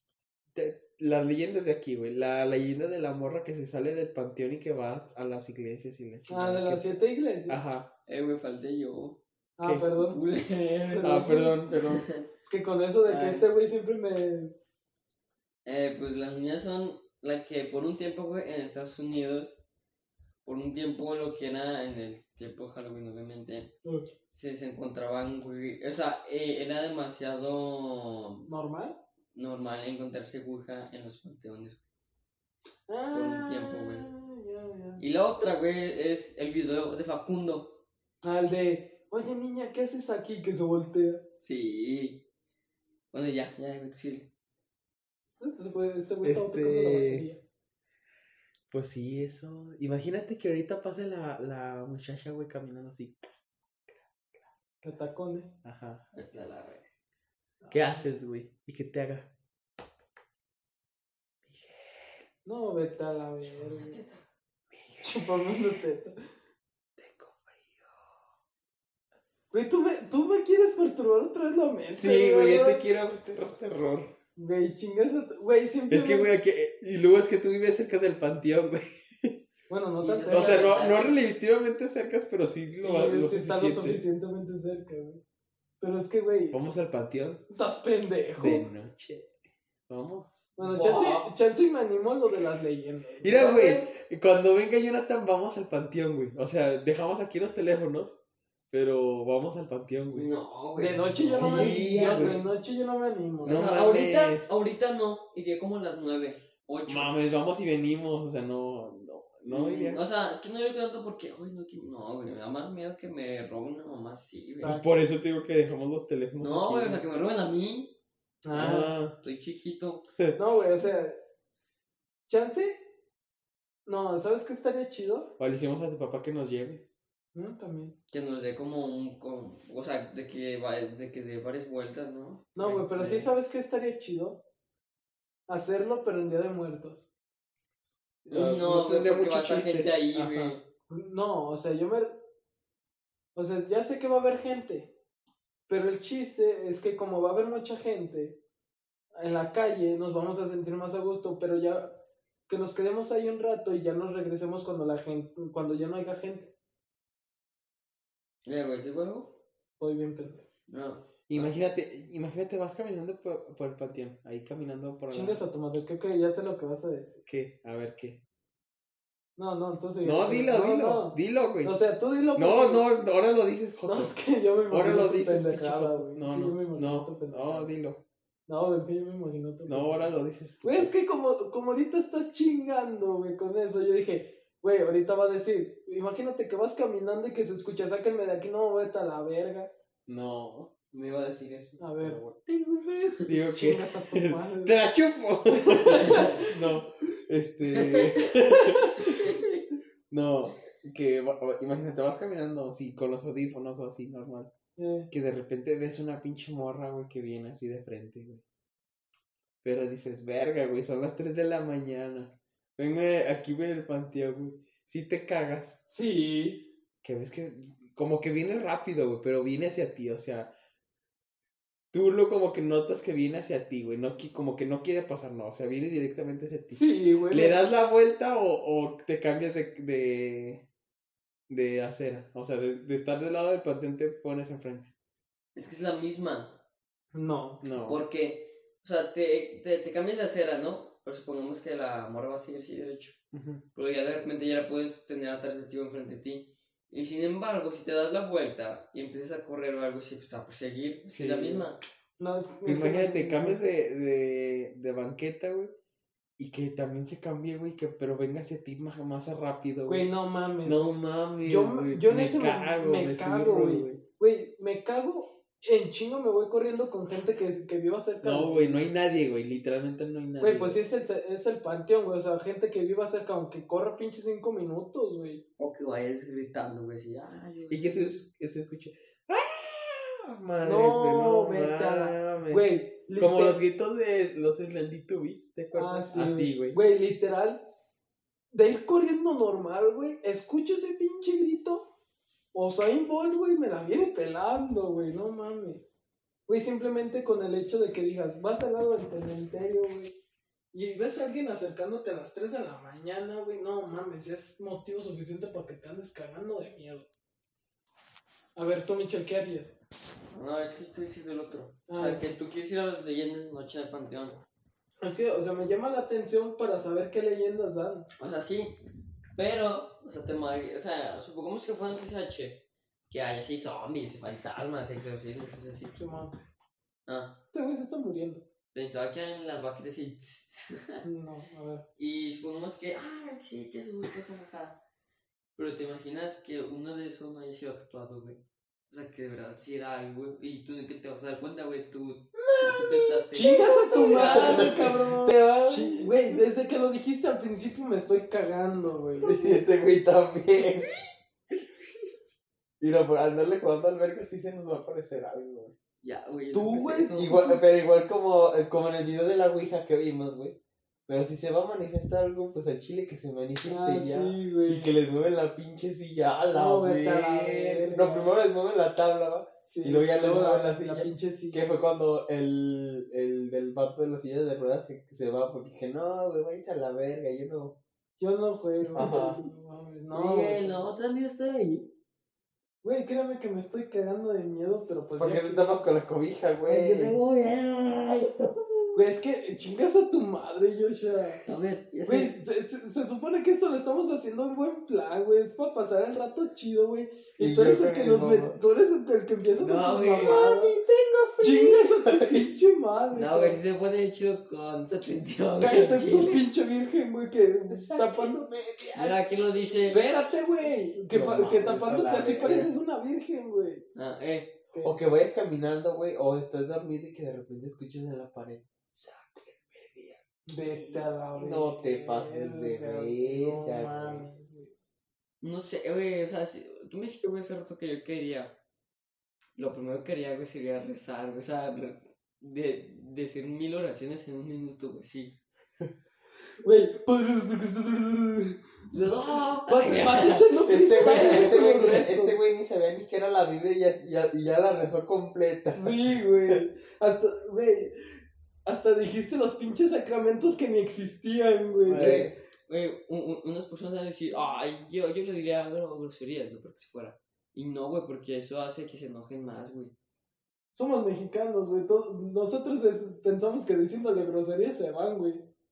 te- las leyendas de aquí, güey. La leyenda de la morra que se sale del panteón y que va a las iglesias y la Ah, chingada de las que- siete iglesias. Ajá. Eh, güey, falté yo. Ah, Ah, ¿qué? perdón. Culero. Ah, perdón, perdón. Es que con eso de que Ay. este güey siempre me. Eh, pues las niñas son la que por un tiempo fue en Estados Unidos, por un tiempo lo que era en el tiempo de Halloween, obviamente, Mm. se, se encontraban, güey, o sea, eh, era demasiado ¿Normal? normal encontrarse Ouija en los panteones. Ah, un tiempo, güey. Ya, ya. Y la otra, güey, es el video de Facundo. Ah, el de. Oye, niña, ¿qué haces aquí? Que se voltea. Sí. Bueno, ya, ya, güey, tú sí. Este se puede- este güey estaba Este- tocando la batería. Pues sí, eso. Imagínate que ahorita pase la, la muchacha, güey, caminando así. Los tacones. Ajá. Vete a la verga. ¿Qué Ah. haces, güey? Y que te haga. No, vete a la verga. Chupame una teta. Tengo frío. Güey, ¿tú me, tú me quieres perturbar otra vez la mente. Este, Sí, güey, yo ¿verdad? te quiero terror, terror. Güey, chingas a tu... Güey, siempre... Es que, güey, aquí- y luego es que tú vives cerca del panteón, güey. Bueno, no Y tan se- cerca. O sea, no, no relativamente cercas, pero sí Sí, lo, es lo que este está lo suficiente. suficientemente cerca, güey. Pero es que, güey, Vamos al panteón estás pendejo. de noche. Vamos. Bueno, Wow. chance, chance y me animo a lo de las leyendas. Mira, güey, y cuando venga Jonathan, vamos al panteón, güey. O sea, dejamos aquí los teléfonos, pero vamos al panteón, güey. No, güey. De noche yo no me Sí, animo. güey. De noche yo no me animo. O No sea, mames. ahorita, ahorita no, iría como a las nueve, ocho. Mames, vamos y venimos, o sea, no, no, no Mm, iría. O sea, es que no digo tanto porque, ay, no, que- no, güey, me da más miedo que me roben una mamá así, güey. Pues por eso te digo que dejamos los teléfonos. ah, No, aquí, güey, o sea, que me roben a mí, Ah, Ah, estoy chiquito. no, güey, o sea... Chance... No, ¿sabes qué estaría chido? o le hicimos a tu papá que nos lleve. Mm, también. Que nos dé como un, como- o sea, de que, va- de que dé varias vueltas, ¿no? No, güey, pero sí Eh, sabes que estaría chido hacerlo, pero en Día de Muertos. Ah, Pues, No, güey, tendría porque mucho va a estar chiste. gente ahí, Ajá. güey. No, o sea, yo me... O sea, ya sé que va a haber gente, pero el chiste es que como va a haber mucha gente en la calle, nos vamos a sentir más a gusto, pero ya que nos quedemos ahí un rato y ya nos regresemos cuando la gente, cuando ya no haya gente. Ya, güey, ¿te juego? Estoy bien pendejo. No. Imagínate, imagínate, vas caminando por, por el panteón, ahí caminando por la... Chingas a tu madre, creo que ya sé lo que vas a decir. ¿Qué? A ver, ¿qué? No, no, entonces... No, dilo, No, dilo, no. dilo, güey. O sea, tú dilo. no, porque- no, ahora lo dices, Joto. No, es que yo me imagino ahora lo tu dices, pinche pendejada, Joto. güey. No, Sí, yo no, me imagino tu no, pendejada. no, dilo. No, güey, sí, yo me imagino tu No, pendejada. ahora lo dices. Güey, es que como, como ahorita estás chingando, güey, con eso, yo dije, güey, ahorita va a decir, imagínate que vas caminando y que se escucha, sáquenme de aquí, no, vete a la verga. No, no iba a decir eso. A ver. Pero bueno. Tengo miedo. Digo que... Chingas a tu madre. ¡Te la chupo! no, Este. no, que va- va- imagínate, vas caminando así con los audífonos o así normal. Eh, Que de repente ves una pinche morra, güey, que viene así de frente, güey. Pero dices, verga, güey, son las 3 de la mañana. Vengo aquí, güey, en el panteón, güey. Si te cagas. sí. que ves que como que viene rápido, güey, pero viene hacia ti, o sea, tú lo como que notas que viene hacia ti, güey, no qui- como que no quiere pasar, no, o sea, viene directamente hacia ti. Sí, güey. ¿Le das la vuelta o, o te cambias de, de, de acera? O sea, de, de estar del lado del panteón te pones enfrente. Es que es la misma. No. No. Porque, o sea, te, te, te cambias de acera, ¿no? Pero supongamos que la morra va a seguir así derecho. Ujú. Pero ya de repente ya la puedes tener atrás de ti o enfrente de ti. Y sin embargo, si te das la vuelta y empiezas a correr o algo así, pues te va a perseguir. Es que Sí. es la misma. no es- es que Pues, Imagínate, no- cambias de, de, de banqueta, güey, y que también se cambie, güey, que pero venga hacia ti más, más rápido, Güey, no mames. No mames. Yo- güey, yo en ese mo- me cago, zurro, güey. Güey, me cago en chingo, me voy corriendo con gente que, que viva cerca. No, güey, no hay nadie, güey. Literalmente no hay nadie. Güey, pues sí, es el, es el panteón, güey. O sea, gente que viva cerca, aunque corra pinche cinco minutos, güey. O que vayas gritando, güey, así, ah, yo... Y que se, que se escuche. ¡Ah! Madre, No, vete a la- Güey, Como liter- los gritos de los Slendy Tubbies, ¿te Ah, acuerdas? sí, Así, güey. Güey, literal. De ir corriendo normal, güey. Escucho ese pinche grito. O Saint Bolt, güey, me la viene pelando, güey. No mames. Güey, simplemente con el hecho de que digas, vas al lado del cementerio, güey. Y ves a alguien acercándote a las 3 de la mañana, güey. No mames, ya es motivo suficiente para que te andes cagando de miedo. A ver, tú, Michel, ¿qué harías? No, es que tú dices del otro. O Ah. sea, que tú quieres ir a las leyendas de noche del panteón. Es que, o sea, me llama la atención para saber qué leyendas dan. O sea, sí, pero, o sea, te ma- o sea, supongamos que fue en el CSH, que hay así zombies, fantasmas, exorcismos, cosas así. Simón, Ah, este güey se está muriendo. pensaba que en las vaquitas y... No, a ver. y supongamos que, ah, sí, qué susto, cómo está. Pero te imaginas que uno de esos no haya sido actuado, güey. O sea, que de verdad sí era algo, y tú que te vas a dar cuenta, güey, tú, tú pensaste... Chingas a tu madre, cabrón. Te va- Chin- Güey, desde que lo dijiste al principio me estoy cagando, güey. Ese güey también. Mira, por andarle jugando al verga sí se nos va a aparecer algo, güey. Ya, güey. Tú, no es güey, eso. Igual, pero igual como, eh, como en el video de la Ouija que vimos, güey. Pero si se va a manifestar algo, pues al chile que se manifieste Ah, ya. sí, Y güey. que les mueven la pinche silla a la No, vete a la verga. verga. No, primero les mueven la tabla, ¿va? Sí, y luego ya les la, mueven la silla. pinche Y silla. que fue cuando el, el del vato de las sillas de ruedas se, se va porque dije, no, güey, váyanse a la verga, yo no. Yo no juego. Ajá. güey, No, mames, no. Miguel, güey. no, también está ahí. Güey, créeme que me estoy cagando de miedo, pero pues. ¿Por qué ya- te tapas con la cobija, Ay, yo güey? tengo miedo. Güey, es que chingas a tu madre, Joshua. A ver, ya sé. Güey, se, se- se supone que esto lo estamos haciendo en buen plan, güey. Es para pasar el rato chido, güey. Y, Y tú yo eres el con que mi nos mamá. met- tú eres el, el que empieza con No, tus güey. mamadas. Chingas a tu pinche madre. No, güey, sí se pone chido con su atención. güey, Cállate chile. tu pinche virgen, güey, que tapándome. Mira, ¿quién nos dice? Espérate, güey. Que, No pa- mames, que tapándote a la así verga. pareces una virgen, güey. Ah, eh. O que vayas caminando, güey, o estás dormido y que de repente escuches en la pared. Vete a la No te pases de verga, verga, No mames, güey. No sé, güey, o sea, si- tú me dijiste, güey, hace rato que yo quería. Lo primero que haría, güey, sería rezar, güey, o sea, re- de, decir mil oraciones en un minuto, güey, sí. Güey, padre, es lo que estás- ¡No! Vas, vas echando Este güey, cristal este güey, ni- progreso. este güey ni sabía ni que era la Biblia y ya, y ya, y ya la rezó completa. Sí, güey. Hasta, güey. Hasta dijiste los pinches sacramentos que ni existían, Güey, güey. Güey, un- un- unas personas van a decir, ay, yo, yo le diría algo groserías, güey, porque si fuera. Y no, güey, porque eso hace que se enojen más, güey. Somos mexicanos, güey. to- Nosotros es- pensamos que diciéndole groserías se van, güey.